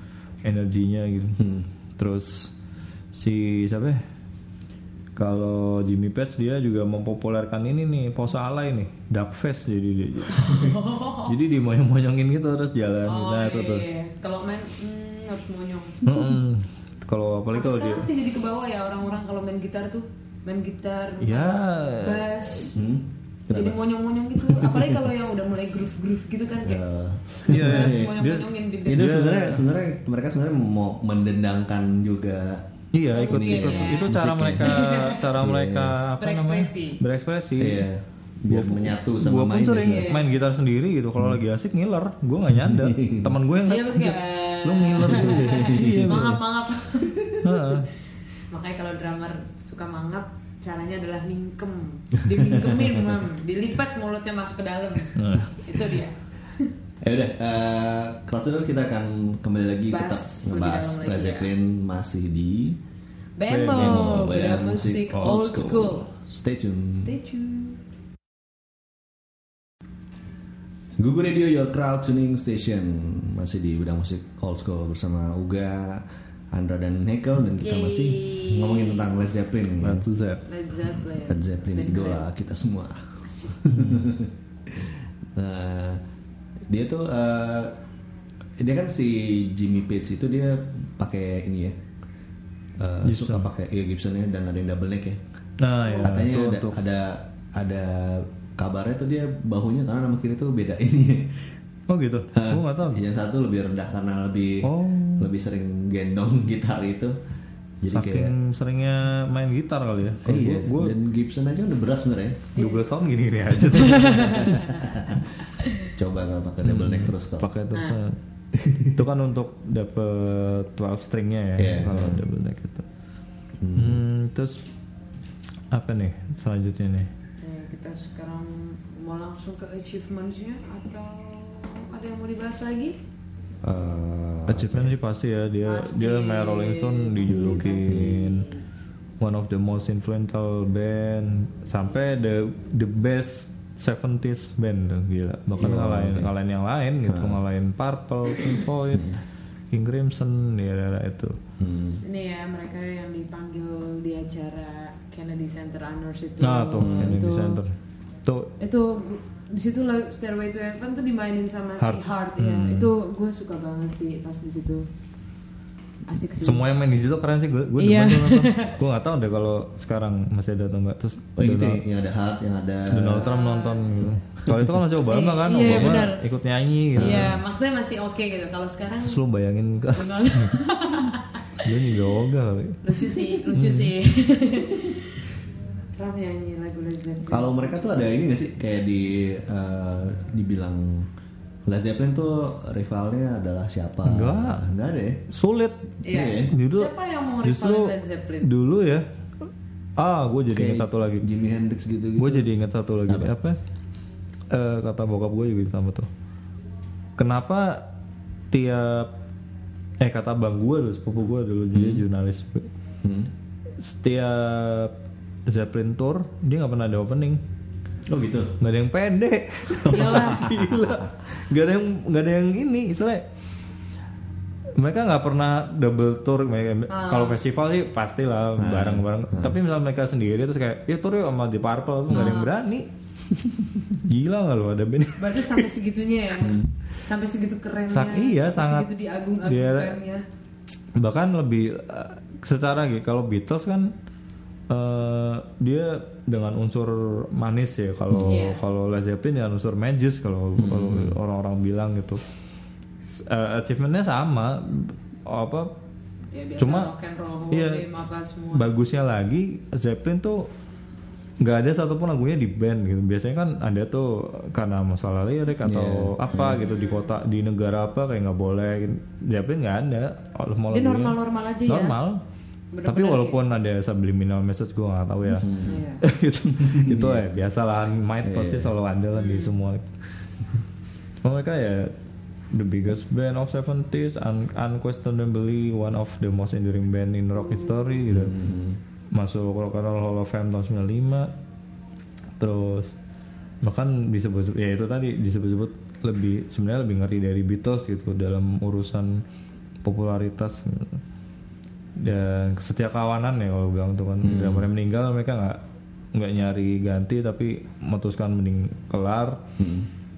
energinya gitu terus si siapa ya? kalau Jimmy Page dia juga mempopulerkan ini nih pose alay nih dark face jadi dia jadi dimoyong-moyongin gitu terus jalan Oh, nah iya, itu tuh iya. Kalau main hmm, harus monyong. Mm-mm. kalau apalagi kalau dia sih jadi ke bawah ya orang-orang kalau main gitar tuh main gitar, ya bass, Hmm. Jadi monyong-monyong gitu. Apalagi kalau yang udah mulai groove-groove gitu kan kayak Eh, Iya, harus iya. monyong-monyongin di itu sebenarnya sebenarnya mereka sebenarnya mau mendendangkan juga Iya ikut Mungkin ikut ya. itu cara mereka cara mereka apa namanya Berekspresi. berekspresi. iya biar menyatu sama Gue pun mainnya sering Iya. main gitar sendiri gitu. Kalau lagi asik ngiler, gue nggak nyanda. Temen gue yang Iya kayak lu ngiler gitu. Iya. mangap mangap. Heeh. Makanya kalau drummer suka mangap, caranya adalah mingkem, dimingkemin mam, dilipat mulutnya masuk ke dalam. Nah. Itu dia. ya udah uh, Crowdtuners kita akan kembali lagi tetap lebih ngebahas Led ya. Zeppelin masih di Bemo, beda musik old school. Stay tune. Stay tuned. Google Radio Your Crowd Tuning Station masih di bidang musik old school bersama Uga, Andra dan Hekel dan kita masih ngomongin tentang Led Zeppelin. Led Zepp. Led Zeppelin. Led Zeppelin idola kita semua. nah, dia tuh eh, dia kan si Jimmy Page itu dia pakai ini ya. eh, suka pakai iya Gibsonnya dan ada yang double neck ya. Nah, ya, Katanya itu ada, untuk ada ada kabarnya tuh dia bahunya karena nama kiri tuh beda ini. Oh gitu. Gue nggak tahu. Yang satu lebih rendah karena lebih Oh. Lebih sering gendong gitar itu. Jadi kayak Saking seringnya main gitar kali ya. Kalau iya, gua- gua dan Gibson aja udah berat sebenarnya. 12 tahun gini-gini aja. Coba kalau pakai double neck terus kok. Pakai terus. itu kan untuk dapet 12 stringnya ya Iya. kalau double neck itu. Hmm, terus apa nih selanjutnya nih? Ya, kita sekarang mau langsung ke achievementsnya atau ada yang mau dibahas lagi? Eh, Achievement sih pasti ya dia Pasti. dia sama Rolling Stone dijulukin one of the most influential band sampai the the best 70s band tuh gila bahkan ngalahin ngalahin yang lain gitu ngalahin Purple, Pink Floyd, King Crimson di era itu. hmm. Ini ya mereka yang dipanggil di acara Kennedy Center Honors itu. Nah tuh Kennedy Itu- Center. Tuh Itu di situ lah Stairway to Heaven tuh dimainin sama si Heart. Heart ya. Hmm. Itu gue suka banget sih pas di situ. Asik sih. semua yang main di situ keren sih gue gue Iya. gue nggak tahu deh kalau sekarang masih ada atau enggak terus Oh gitu Donald, ya, yang ada Hart, yang ada Donald Trump nonton gitu kalau itu kan masih Obama kan Iya, Obama benar. ikut nyanyi gitu Iya, maksudnya masih oke gitu. Kalau sekarang terus lu bayangin kan dia juga ogah kali lucu sih, lucu Hmm. sih. Trump nyanyi lagu Led Zeppelin. Kalau mereka tuh ada ini gak sih kayak di eh, dibilang Led Zeppelin tuh rivalnya adalah siapa? Enggak. Enggak ada ya. sulit Iya. dulu Siapa yang mau justru Led Zeppelin? dulu ya ah gue jadi Kayak ingat satu lagi Jimi Hendrix gitu-gitu. gue jadi ingat satu lagi apa, Eh, kata bokap gue juga sama tuh kenapa tiap eh kata bang gue dulu sepupu gue dulu jadi jurnalis Hmm. setiap Zeppelin tour dia nggak pernah ada opening Oh gitu. nggak ada yang pede Gila. gila nggak ada yang nggak ada yang ini istilahnya mereka nggak pernah double tour mereka kalau festival sih pastilah bareng-bareng tapi misal mereka sendiri terus kayak ya tour yuk sama di Purple tuh nggak ada yang berani gila nggak lo ada band Berarti sampai segitunya ya. Sampai segitu kerennya. Hmm. Sa- iya, sampai sangat. segitu diagung-agungkannya. bahkan lebih eh, secara gitu kalau Beatles kan eh, dia dengan unsur manis ya kalau Iya. kalau Led Zeppelin dengan unsur magis kalau kalau orang-orang bilang gitu Eh, achievementnya sama apa Ya Cuma, roll, iya. game apa semua. bagusnya lagi Zeppelin tuh nggak ada satupun lagunya di band gitu biasanya kan ada tuh karena masalah lirik atau apa gitu di kota di negara apa kayak nggak boleh gitu. Zeppelin nggak ada lagunya normal-normal aja ya. normal Bener-bener tapi walaupun ada subliminal message gue nggak tahu ya. Iya. itu itu ya biasa lah might pasti selalu ada lah di semua. Cuma mereka ya the biggest band of 70s un- unquestionably one of the most enduring band in rock history gitu. Masuk Rock and Roll Hall of Fame tahun 95 terus bahkan disebut ya itu tadi disebut-sebut lebih sebenarnya lebih ngeri dari Beatles gitu dalam urusan popularitas. gitu. Dan setia kawanan ya kalau bilang tuh kan udah mereka meninggal mereka nggak nggak nyari ganti tapi memutuskan mending kelar